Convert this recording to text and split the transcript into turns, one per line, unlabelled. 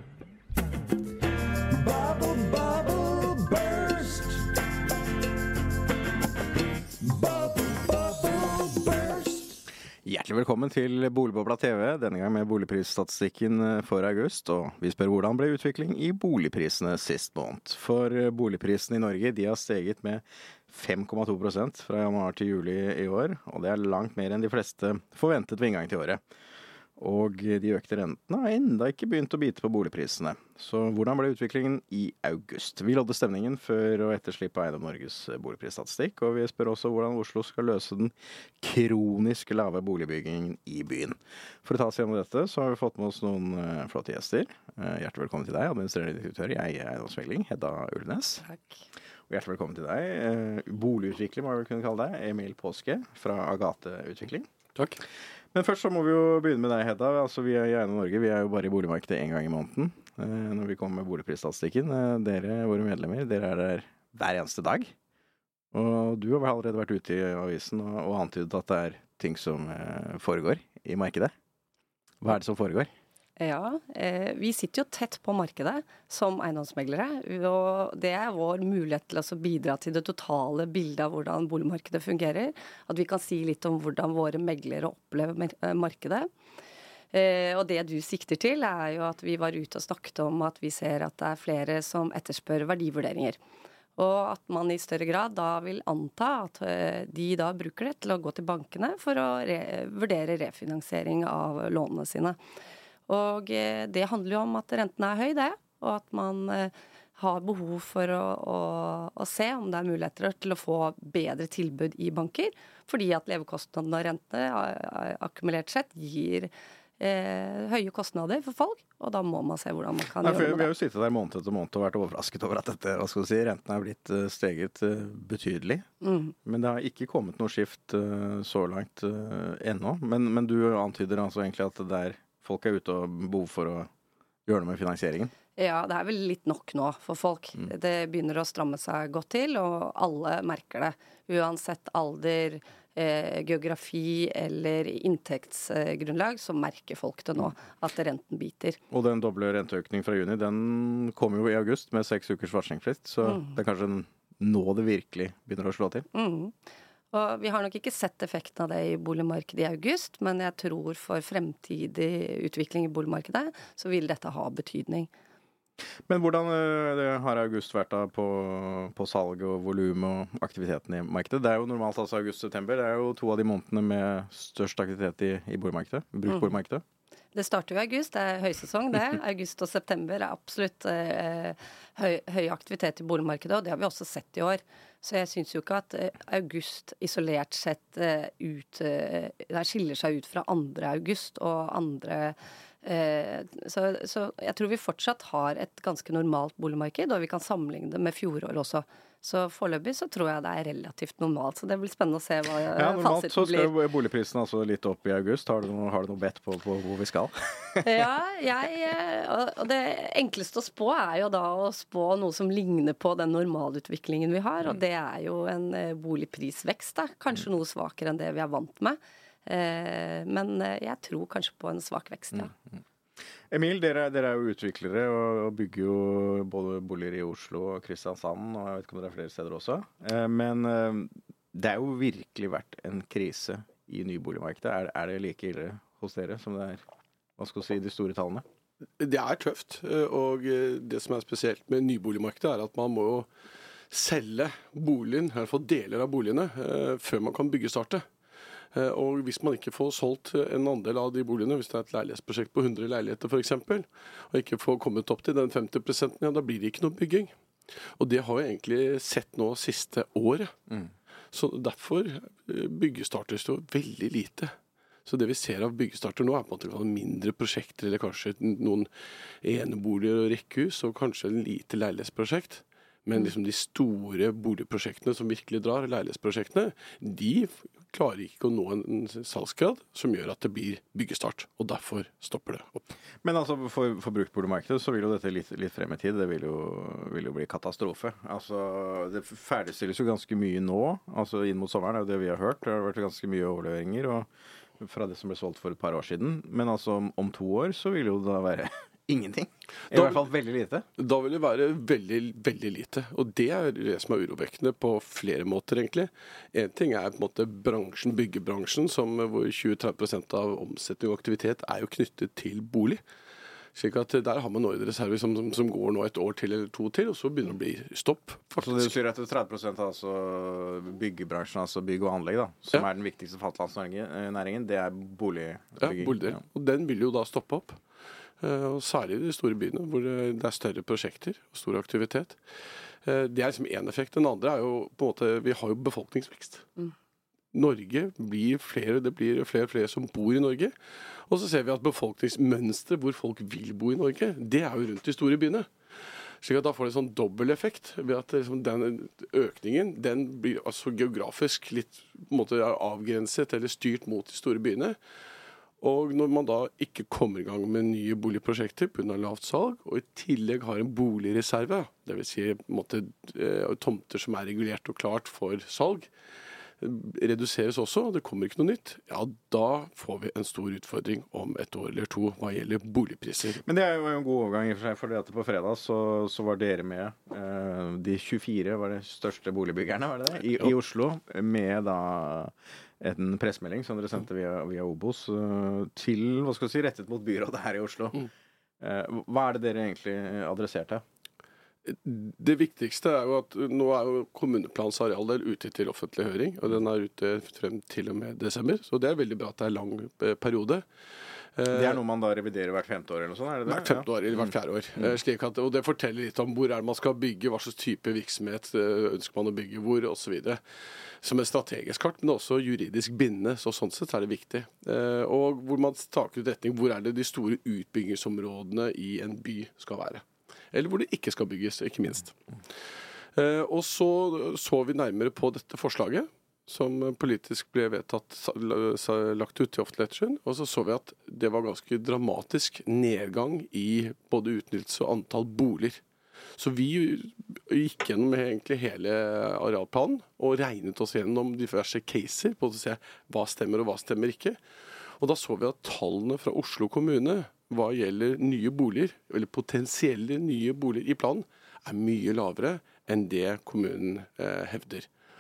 Bubble, bubble, burst. Bubble, bubble, burst.
Hjertelig velkommen til Boligbobla TV, denne gang med boligprisstatistikken for august. Og vi spør hvordan ble utvikling i boligprisene sist måned. For boligprisene i Norge de har steget med 5,2% fra januar til juli i år. Og det er langt mer enn de fleste forventet ved inngang til året. Og de økte rentene har enda ikke begynt å bite på boligprisene. Så hvordan ble utviklingen i august? Vi lodde stemningen før og etter slipp av Eiendom Norges boligprisstatistikk, og vi spør også hvordan Oslo skal løse den kronisk lave boligbyggingen i byen. For å ta oss gjennom dette, så har vi fått med oss noen eh, flotte gjester. Eh, hjertelig velkommen til deg, administrerende direktør i Eie eiendomsmegling, Hedda Ulnes.
Takk.
Og hjertelig velkommen til deg, eh, boligutvikler, må jeg vel kunne kalle deg, Emil Påske fra Agate Utvikling.
Takk.
Men først så må vi jo begynne med deg, Hedda. Altså, vi i Eiendom Norge. Vi er jo bare i boligmarkedet én gang i måneden eh, når vi kommer med boligprisstatistikken. Eh, dere, våre medlemmer, dere er der hver eneste dag. Og du har allerede vært ute i avisen og, og antydet at det er ting som eh, foregår i markedet. Hva er det som foregår?
Ja, eh, vi sitter jo tett på markedet som eiendomsmeglere. Og det er vår mulighet til å bidra til det totale bildet av hvordan boligmarkedet fungerer. At vi kan si litt om hvordan våre meglere opplever eh, markedet. Eh, og det du sikter til, er jo at vi var ute og snakket om at vi ser at det er flere som etterspør verdivurderinger. Og at man i større grad da vil anta at de da bruker det til å gå til bankene for å re vurdere refinansiering av lånene sine. Og eh, det handler jo om at renten er høy, det. Og at man eh, har behov for å, å, å se om det er muligheter til å få bedre tilbud i banker. Fordi at levekostnadene og rentene akkumulert sett gir eh, høye kostnader for folk. Og da må man se hvordan man kan
Nei, med
det.
vi har jo sittet der måned etter måned og vært overrasket over at dette, hva skal du si, renten er blitt eh, steget betydelig.
Mm.
Men det har ikke kommet noe skift så langt ennå. Men, men du antyder altså egentlig at det er folk er ute og behov for å gjøre noe med finansieringen?
Ja, det er vel litt nok nå for folk. Det begynner å stramme seg godt til, og alle merker det. Uansett alder, eh, geografi eller inntektsgrunnlag, så merker folk det nå, at renten biter.
Og den doble renteøkningen fra juni, den kom jo i august med seks ukers varslingsfrist. Så det er kanskje nå det virkelig begynner å slå til.
Mhm. Og vi har nok ikke sett effekten av det i boligmarkedet i august, men jeg tror for fremtidig utvikling i boligmarkedet, så vil dette ha betydning.
Men hvordan eh, det har august vært da på, på salg og volum og aktiviteten i markedet? Det er jo normalt altså august-september. Det er jo to av de månedene med størst aktivitet i, i boligmarkedet. Bruktboligmarkedet.
Det starter jo i august, det er høysesong det. August og september er absolutt eh, høy, høy aktivitet i boligmarkedet, og det har vi også sett i år. Så jeg syns jo ikke at eh, august isolert sett eh, ut eh, skiller seg ut fra andre august og andre eh, så, så jeg tror vi fortsatt har et ganske normalt boligmarked, og vi kan sammenligne det med fjoråret også. Så foreløpig så tror jeg det er relativt normalt. Så det blir spennende å se hva
Ja,
eh,
normalt så skal
blir.
boligprisen altså litt opp i august. Har du har du noe bedt på, på hvor vi skal?
Ja, jeg, eh, og- det enkleste å spå er jo da å spå noe som ligner på den normalutviklingen vi har, og det er jo en eh, boligprisvekst, da. Kanskje noe svakere enn det vi er vant med. Eh, Men jeg tror kanskje på en svak vekst, ja.
Emil, dere, dere er jo utviklere og, bygger jo både boliger i Oslo og Kristiansand, og jeg vet ikke om det er flere steder også. Eh, Men eh, det er jo virkelig vært en krise i nyboligmarkedet. Er, er det like ille hos dere som det er hva skal si, de store tallene?
Det er tøft. eh, Og det som er spesielt med nyboligmarkedet, er at man må jo selge boligen, i hvert fall deler av boligene, før man kan byggestarte. Eh, Og hvis man ikke får solgt en andel av de boligene, hvis det er et leilighetsprosjekt på 100 leiligheter f.eks., og ikke får kommet opp til den 50 ja, da blir det ikke noe bygging. Og det har vi egentlig sett nå siste året. Så derfor eh, byggestartes det veldig lite. Så det vi ser av byggestarter nå, er på en måte mindre prosjekter, eller kanskje noen eneboliger og rekkehus, og kanskje en lite leilighetsprosjekt. Men liksom de store boligprosjektene som virkelig drar, leilighetsprosjektene, de klarer ikke å nå en salgsgrad som gjør at det blir byggestart. Og derfor stopper det opp.
Men altså for, for bruktboligmarkedet så vil jo dette litt, litt frem i tid. Det vil jo, vil jo bli katastrofe. Altså Det ferdigstilles jo ganske mye nå, altså inn mot sommeren. Det er jo det vi har hørt. Det har vært ganske mye overleveringer. Og fra det som ble solgt for et par år siden. Men altså om, to år så vil jo det da være ingenting. I
Da-
hvert fall veldig lite.
Da vil det være veldig, veldig lite. Og det er det som er urovekkende på flere måter, egentlig. En ting er på en måte bransjen, byggebransjen, som, hvor 20-30% av omsetning og aktivitet er jo knyttet til bolig. Slik at der har man ordrereserver som, som, som går nå et år til eller to til, og så begynner det å bli stopp.
Så det
faktisk.
betyr at 30 av altså byggebransjen, altså bygg og anlegg, da, som
Ja.
er den viktigste fastlandsnæringen, det er boligbygging?
Ja,
boligbygging.
Ja. Og den vil jo da stoppe opp. Eh, Og særlig i de store byene, hvor det er større prosjekter og stor aktivitet. Eh, Det er liksom én effekt. Den andre er jo på en måte Vi har jo befolkningsvekst. Norge blir flere, det blir flere og flere som bor i Norge. Og så ser vi at befolkningsmønsteret hvor folk vil bo i Norge, det er jo rundt de store byene. Slik at da får det en sånn dobbeleffekt ved at liksom den økningen den blir altså geografisk litt på en måte avgrenset eller styrt mot de store byene. Og når man da ikke kommer i gang med nye boligprosjekter pga. lavt salg, og i tillegg har en boligreserve, dvs. Si, måte, eh, tomter som er regulert og klart for salg, reduseres også, og det kommer ikke noe nytt, ja, da får vi en stor utfordring om et år eller to hva gjelder boligpriser.
Men det er jo en god overgang, i og for seg, for at på fredag så, så var dere med. eh, de 24 var de største boligbyggerne, var det det? I, i Oslo. Med da en pressemelding som dere sendte via, via Obos eh, til hva skal du si, rettet mot byrådet her i Oslo. Eh, hva er det dere egentlig adresserte?
Det viktigste er jo at nå er jo kommuneplans arealdel ute til offentlig høring, og den er ute frem til og med desember. Så det er veldig bra at det er lang eh, periode.
Det er noe man da reviderer hvert femte år eller noe sånt? er det det?
Hvert femte år, eller hvert fjerde år. Mm. Slik at, og Det forteller litt om hvor er det man skal bygge, hva slags type virksomhet eh, ønsker man å bygge hvor, osv. Som et strategisk kart, men også juridisk bindende. så Sånn sett er det viktig. Eh, Og hvor man taker ut retning hvor er det de store utbyggingsområdene i en by skal være. Eller hvor det ikke skal bygges, ikke minst. Eh, Og så så vi nærmere på dette forslaget som politisk ble vedtatt lagt ut til offentligheten. Og så så vi at det var ganske dramatisk nedgang i både utnyttelse og antall boliger. Så vi gikk gjennom egentlig hele arealplanen og regnet oss gjennom diverse caser på å se hva stemmer og hva stemmer ikke. Og da så vi at tallene fra Oslo kommune hva gjelder nye boliger, eller potensielle nye boliger i planen, er mye lavere enn det kommunen eh, hevder.